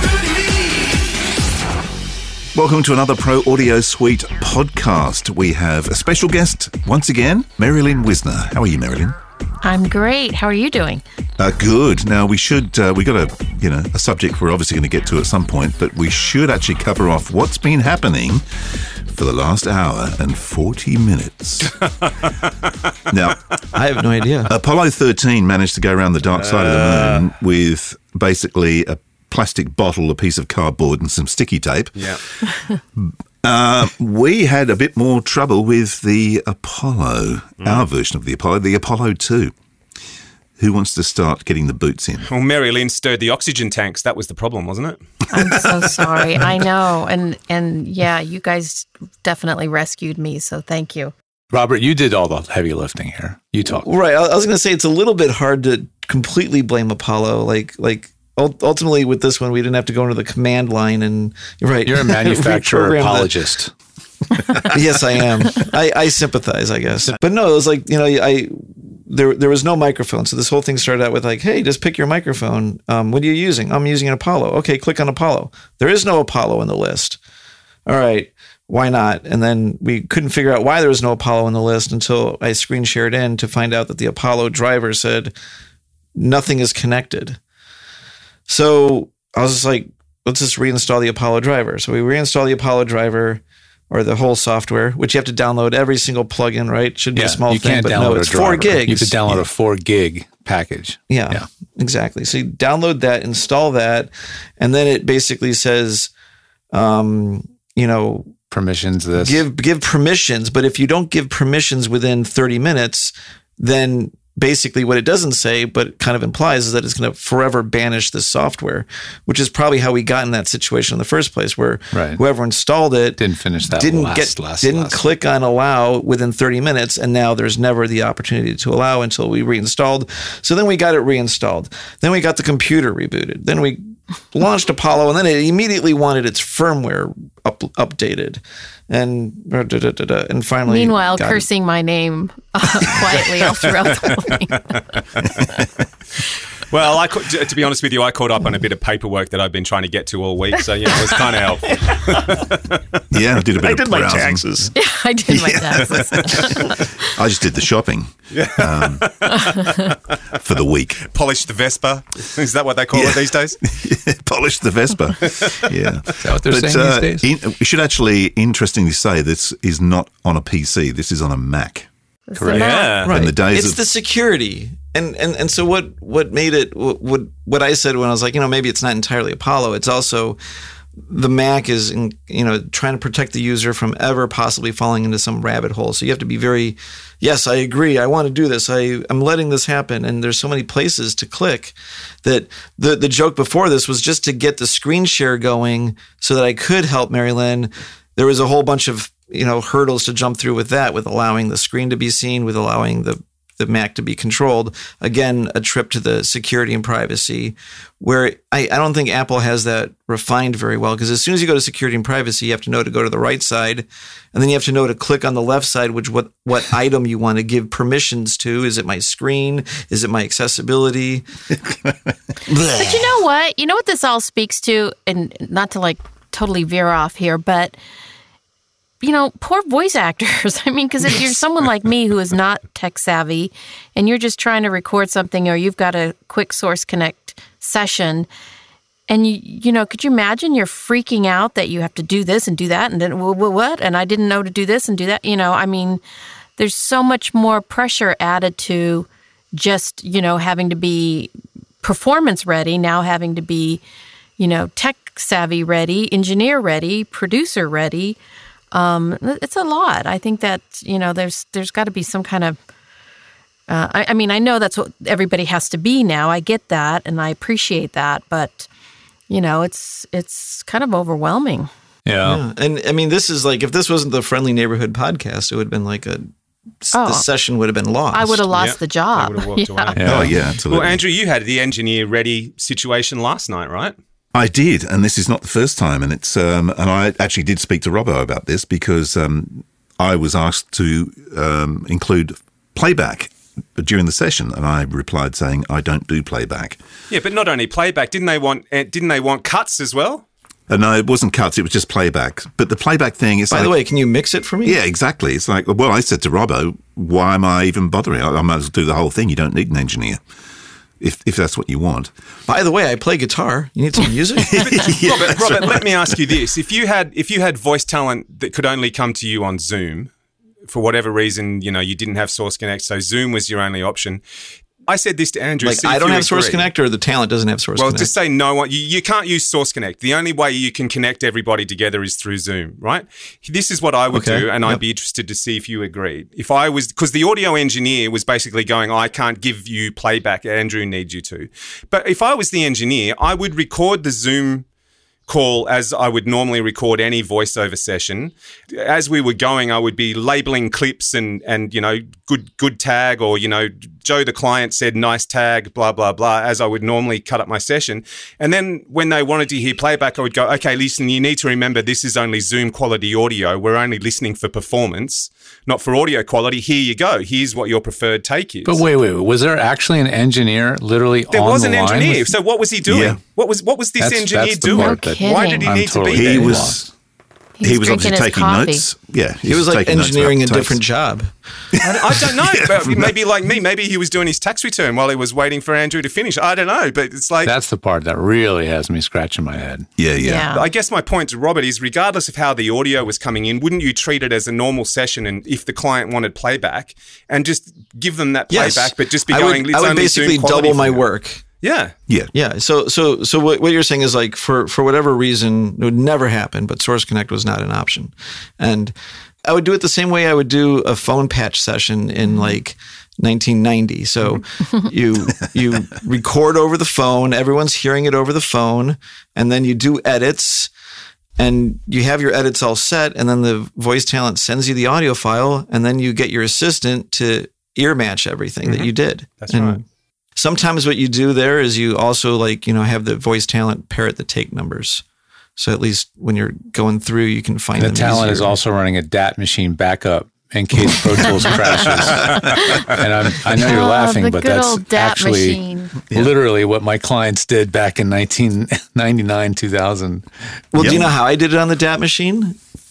go. Welcome to another Pro Audio Suite podcast. We have a special guest once again, Mary Lynn Wisner. How are you, Mary Lynn? I'm great. How are you doing? Uh, good. Now we should uh, we got a you know a subject we're obviously going to get to at some point, but we should actually cover off what's been happening for the last hour and forty minutes. now, I have no idea. Apollo thirteen managed to go around the dark side of the moon with basically a plastic bottle, a piece of cardboard, and some sticky tape. Yeah. Uh, we had a bit more trouble with the Apollo, our version of the Apollo, the Apollo 2. Who wants to start getting the boots in? Well, Mary Lynn stirred the oxygen tanks. That was the problem, wasn't it? I'm so sorry. I know. And and yeah, you guys definitely rescued me, so thank you. Robert, you did all the heavy lifting here. You talk. Right. I I was going to say it's a little bit hard to completely blame Apollo. Like, like ul- ultimately with this one, we didn't have to go into the command line and you're right. You're a manufacturer apologist. yes, I am. I, I sympathize, I guess. But no, it was like you know, I there there was no microphone, so this whole thing started out with like, hey, just pick your microphone. Um, what are you using? I'm using an Apollo. Okay, click on Apollo. There is no Apollo in the list. All right, why not? And then we couldn't figure out why there was no Apollo in the list until I screen shared in to find out that the Apollo driver said nothing is connected. So I was just like, let's just reinstall the Apollo driver. So we reinstall the Apollo driver or the whole software, which you have to download every single plugin, right? Should be a small you thing, can't but download no, it's four gigs. You have to download a four gig package. Yeah, Yeah. exactly. So you download that, install that, and then it basically says, um, you know, Permissions. This. give give permissions. But if you don't give permissions within 30 minutes, then basically what it doesn't say, but kind of implies, is that it's going to forever banish this software, which is probably how we got in that situation in the first place, where Right. whoever installed it Didn't finish that didn't last, get last, didn't last. click on allow within 30 minutes and now there's never the opportunity to allow until we reinstalled so then we got it reinstalled then we got the computer rebooted then we launched apollo and then it immediately wanted its firmware up, updated and da, da, da, da, and finally Meanwhile, got it. cursing my name uh, quietly all throughout the. Well, I, to to be honest with you, I caught up on a bit of paperwork that I've been trying to get to all week. So, yeah, it was kind of helpful. Yeah, I did a bit I of did my browsing. taxes. I did my taxes. I just did the shopping um, for the week. Polish the Vespa. Is that what they call Yeah. it these days? Polished the Vespa. Yeah. Is that what they're But saying uh, these days? in, we should actually interestingly say this is not on a PC. This is on a Mac. It's the map. Yeah. Right. In the days it's of- the security. And, and and so what what made it what what- I said when I was like you know maybe it's not entirely Apollo. It's also the Mac is in, you know trying to protect the user from ever possibly falling into some rabbit hole. So you have to be very yes I agree. I want to do this. I I'm letting this happen. And there's so many places to click that the the joke before this was just to get the screen share going so that I could help Mary Lynn. There was a whole bunch of you know hurdles to jump through with that with allowing the screen to be seen with allowing the the Mac to be controlled. Again, a trip to the security and privacy, where I, I don't think Apple has that refined very well. Because as soon as you go to security and privacy, you have to know to go to the right side, and then you have to know to click on the left side, which what what item you want to give permissions to. Is it my screen? Is it my accessibility? But you know what? You know what this all speaks to, and not to like totally veer off here, but you know, poor voice actors. I mean, because if you're someone like me who is not tech savvy, and you're just trying to record something, or you've got a quick Source Connect session, and you you know, could you imagine you're freaking out that you have to do this and do that, and then wh- wh- what? And I didn't know to do this and do that. You know, I mean, there's so much more pressure added to just you know having to be performance ready now having to be you know tech savvy ready engineer ready producer ready um, it's a lot i think that you know there's there's got to be some kind of uh, I, I mean i know that's what everybody has to be now i get that and i appreciate that but you know, it's it's kind of overwhelming. Yeah. Yeah. And I mean, this is like if this wasn't the friendly neighborhood podcast, it would have been like a. Oh. the session would have been lost. I would have lost Yeah, the I job. would have walked Yeah. away. Yeah. Oh, yeah, absolutely. Well, Andrew, you had the engineer ready situation last night, right? I did, and this is not the first time. And it's um, and I actually did speak to Robbo about this because um, I was asked to um, include playback during the session, and I replied saying I don't do playback. Yeah, but not only playback. Didn't they want? eh, Didn't they want cuts as well? And no, it wasn't cuts; it was just playback. But the playback thing is By like, the way, can you mix it for me? yeah, exactly. It's like, well, I said to Robbo, why am I even bothering? I, I might as well do the whole thing. You don't need an engineer if if that's what you want. By the way, I play guitar. You need some music? Robert, Robert, let me ask you this: if you had if you had voice talent that could only come to you on Zoom, for whatever reason, you know, you didn't have Source Connect, so Zoom was your only option. I said this to Andrew. like I don't have Source agree. Connect, or the talent doesn't have Source Well, Connect. Well, just say no one. You, you can't use Source Connect. The only way you can connect everybody together is through Zoom, right? This is what I would Okay. do, and I'd be interested to see if you agreed. If I was, because the audio engineer was basically going, I can't give you playback. Andrew needs you to. But if I was the engineer, I would record the Zoom call as I would normally record any voiceover session. As we were going, I would be labeling clips and and you know good good tag or you know Joe the client said nice tag blah blah blah as I would normally cut up my session. And then when they wanted to hear playback, I would go, okay, listen, you need to remember this is only Zoom quality audio. We're only listening for performance, not for audio quality. Here you go. Here's what your preferred take is. But wait, wait, wait. Was there actually an engineer literally There on was the an line engineer. with- So what was he doing? Yeah. What was what was this That's- engineer that's doing? part that Why did he I'm need totally to be He there? getting was lost. he was obviously taking coffee. notes. Yeah, he was like engineering a about different job. I don't know. But maybe like me, maybe he was doing his tax return while he was waiting for Andrew to finish. I don't know. But it's like That's the part that really has me scratching my head. Yeah, yeah. Yeah. I guess my point to Robert is regardless of how the audio was coming in, wouldn't you treat it as a normal session and if the client wanted playback and just give them that Yes, playback, but just be I going, would, "It's I would only basically Zoom double for my now." work. Yeah. Yeah. Yeah. So so so what, what you're saying is like for for whatever reason it would never happen, but Source Connect was not an option, and I would do it the same way I would do a phone patch session in mm-hmm. like 1990. So you you record over the phone, everyone's hearing it over the phone, and then you do edits. And you have your edits all set, and then the voice talent sends you the audio file, and then you get your assistant to ear match everything that mm-hmm. you did. That's And right. Sometimes what you do there is you also like, you know, have the voice talent parrot the take numbers. So at least when you're going through, you can find The them talent is also running a DAT machine backup in case Pro Tools crashes. and I'm, I know you're Oh, laughing, but good that's old DAT actually machine. literally what my clients did back in 1999, 2000. Well, do you know how I did it on the DAT machine?